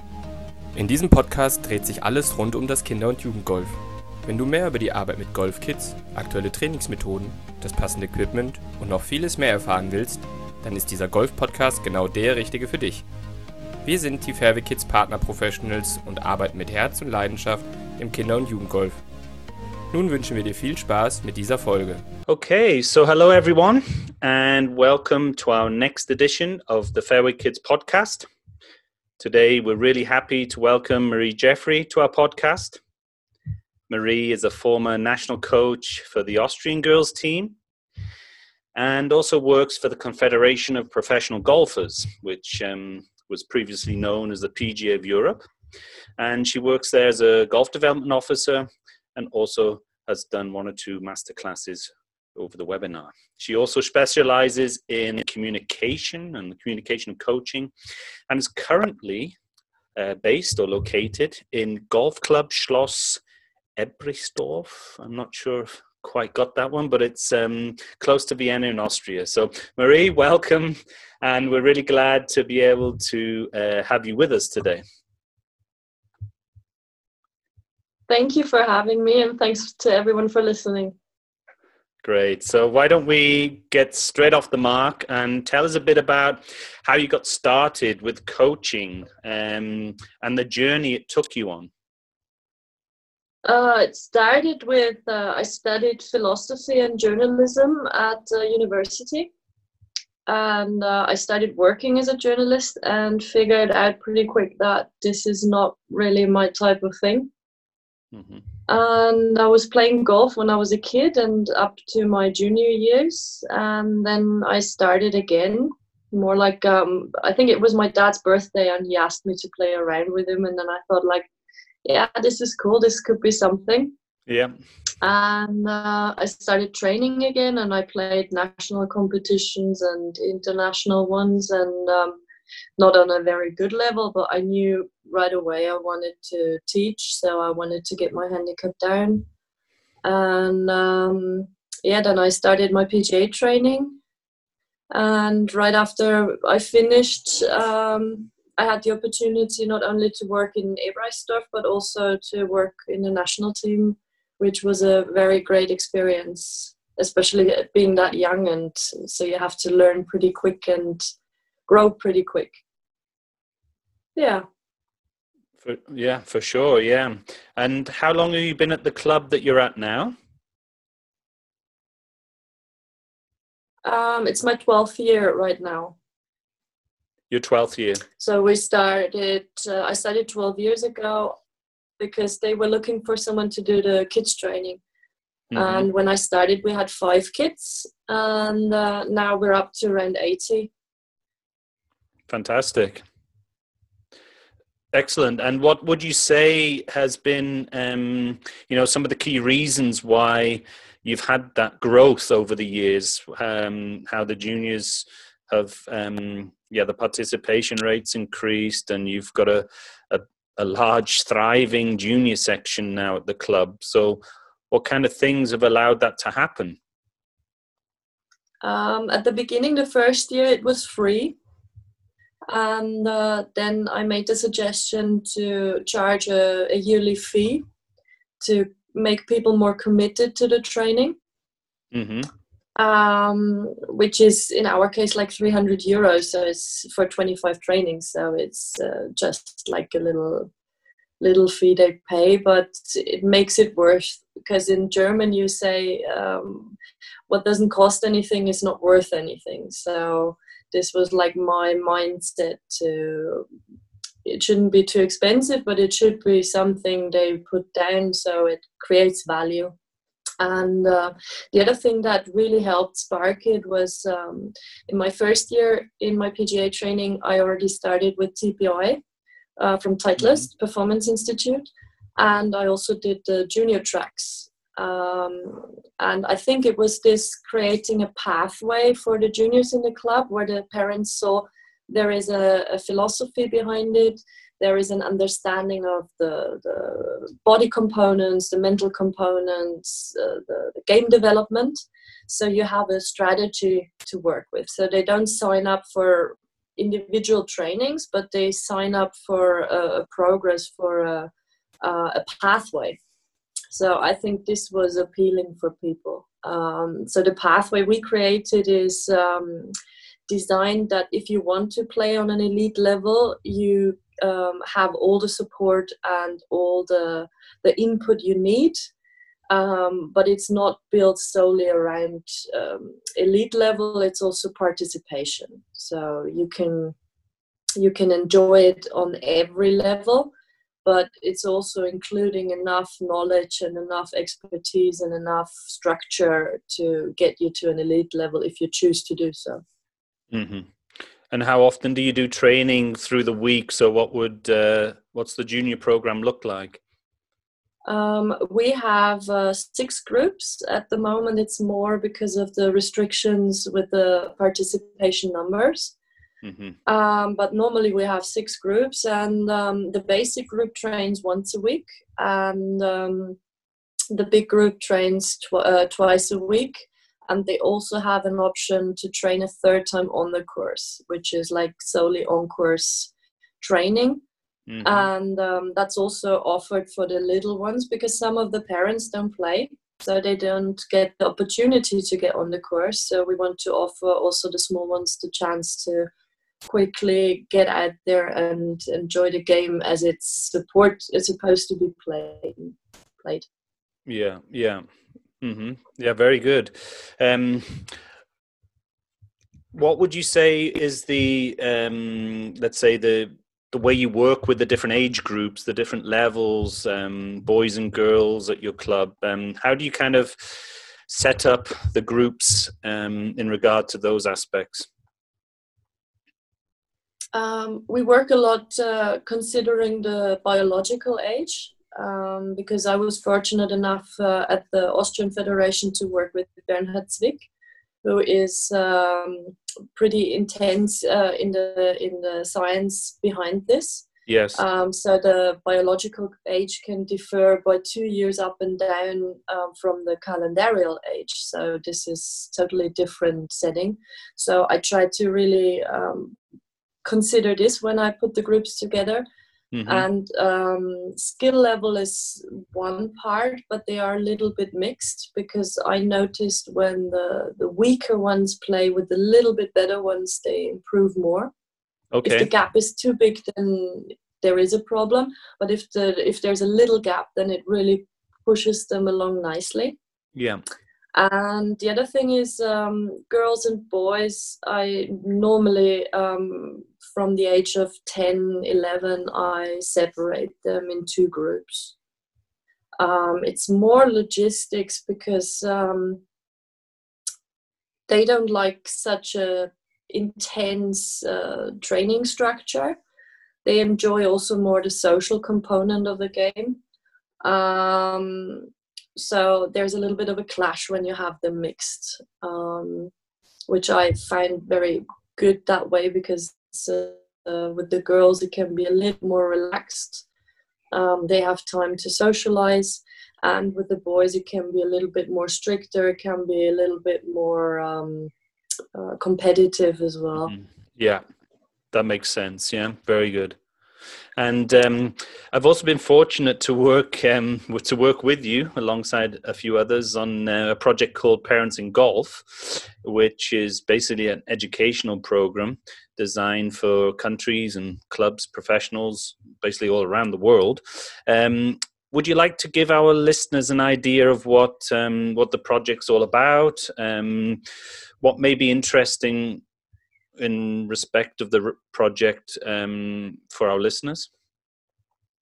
In diesem Podcast dreht sich alles rund um das Kinder- und Jugendgolf. Wenn du mehr über die Arbeit mit Golfkids, aktuelle Trainingsmethoden, das passende Equipment und noch vieles mehr erfahren willst, dann ist dieser Golf-Podcast genau der richtige für dich. Wir sind die Fairway Kids Partner Professionals und arbeiten mit Herz und Leidenschaft im Kinder- und Jugendgolf. Nun wünschen wir dir viel Spaß mit dieser Folge. Okay, so hello everyone, and welcome to our next edition of the Fairway Kids podcast. Today, we're really happy to welcome Marie Jeffrey to our podcast. Marie is a former national coach for the Austrian girls team and also works for the Confederation of Professional Golfers, which um, was previously known as the PGA of Europe. And she works there as a golf development officer and also has done one or two master classes over the webinar. She also specializes in communication and communication coaching and is currently uh, based or located in Golf Club Schloss Ebreichsdorf. I'm not sure if quite got that one, but it's um, close to Vienna in Austria. So, Marie, welcome, and we're really glad to be able to uh, have you with us today. Thank you for having me, and thanks to everyone for listening. Great. So, why don't we get straight off the mark and tell us a bit about how you got started with coaching um, and the journey it took you on? Uh, it started with uh, I studied philosophy and journalism at uh, university, and uh, I started working as a journalist and figured out pretty quick that this is not really my type of thing. Mm-hmm. And I was playing golf when I was a kid and up to my junior years. And then I started again, more like um, I think it was my dad's birthday, and he asked me to play around with him. And then I thought, like, yeah, this is cool. This could be something. Yeah. And uh, I started training again, and I played national competitions and international ones, and um, not on a very good level, but I knew right away I wanted to teach, so I wanted to get my handicap down. And um, yeah, then I started my PGA training. And right after I finished, um, I had the opportunity not only to work in Ebreichsdorf, but also to work in the national team, which was a very great experience, especially being that young. And so you have to learn pretty quick and grow pretty quick. Yeah. For, yeah, for sure. Yeah. And how long have you been at the club that you're at now? Um, it's my 12th year right now. Your 12th year. So we started, uh, I started 12 years ago because they were looking for someone to do the kids training. Mm-hmm. And when I started, we had five kids, and uh, now we're up to around 80. Fantastic. Excellent. And what would you say has been, um, you know, some of the key reasons why you've had that growth over the years? Um, how the juniors have, um, yeah, the participation rates increased, and you've got a, a, a large, thriving junior section now at the club. So, what kind of things have allowed that to happen? Um, at the beginning, the first year, it was free and uh, then I made the suggestion to charge a, a, yearly fee to make people more committed to the training, mm-hmm. um, which is in our case like 300 euros. So it's for 25 trainings. So it's uh, just like a little little fee they pay, but it makes it worth because in German you say um, what doesn't cost anything is not worth anything. So this was like my mindset to it shouldn't be too expensive but it should be something they put down so it creates value and uh, the other thing that really helped spark it was um, in my first year in my pga training i already started with tpi uh, from titleist mm-hmm. performance institute and i also did the junior tracks um, and I think it was this creating a pathway for the juniors in the club where the parents saw there is a, a philosophy behind it. there is an understanding of the, the body components, the mental components, uh, the, the game development. So you have a strategy to work with. So they don't sign up for individual trainings, but they sign up for a, a progress for a, a, pathway. So I think this was appealing for people. Um, so the pathway we created is um, designed that if you want to play on an elite level, you um, have all the support and all the the input you need. Um, but it's not built solely around um, elite level. It's also participation. So you can you can enjoy it on every level, but it's also including enough knowledge and enough expertise and enough structure to get you to an elite level if you choose to do so. Mm-hmm. And how often do you do training through the week? So, what would uh, what's the junior program look like? Um, we have uh, six groups at the moment. It's more because of the restrictions with the participation numbers. Mm-hmm. Um, but normally we have six groups, and um, the basic group trains once a week, and um, the big group trains tw- uh, twice a week and they also have an option to train a third time on the course which is like solely on course training mm-hmm. and um, that's also offered for the little ones because some of the parents don't play so they don't get the opportunity to get on the course so we want to offer also the small ones the chance to quickly get out there and enjoy the game as it's support is supposed to be played played yeah yeah Mm-hmm. Yeah, very good. Um, what would you say is the um, let's say the the way you work with the different age groups, the different levels, um, boys and girls at your club? Um, how do you kind of set up the groups um, in regard to those aspects? Um, we work a lot uh, considering the biological age um, because I was fortunate enough uh, at the Austrian Federation to work with Bernhard Zwick, who is um, pretty intense uh, in the in the science behind this. Yes. Um, so the biological age can differ by two years up and down um, from the calendarial age. So this is totally different setting. So I try to really um, consider this when I put the groups together Mm-hmm. And um, skill level is one part, but they are a little bit mixed because I noticed when the, the weaker ones play with the little bit better ones, they improve more. Okay. If the gap is too big, then there is a problem. But if the if there's a little gap, then it really pushes them along nicely. Yeah. And the other thing is, um, girls and boys, I normally, um, from the age of 10, 11, I separate them in two groups. Um, it's more logistics because um, they don't like such a intense uh, training structure. They enjoy also more the social component of the game. Um, so there's a little bit of a clash when you have them mixed um, which i find very good that way because uh, with the girls it can be a little more relaxed. Um, they have time to socialize and with the boys it can be a little bit more stricter it can be a little bit more um, uh, competitive as well. Mm-hmm. yeah that makes sense. Yeah very good and um, I've also been fortunate to work um, to work with you alongside a few others on uh, a project called Parents in Golf, which is basically an educational program designed for countries and clubs, professionals, basically all around the world. Um, would you like to give our listeners an idea of what um, what the project's all about? Um, what may be interesting in respect of the project um, for our listeners?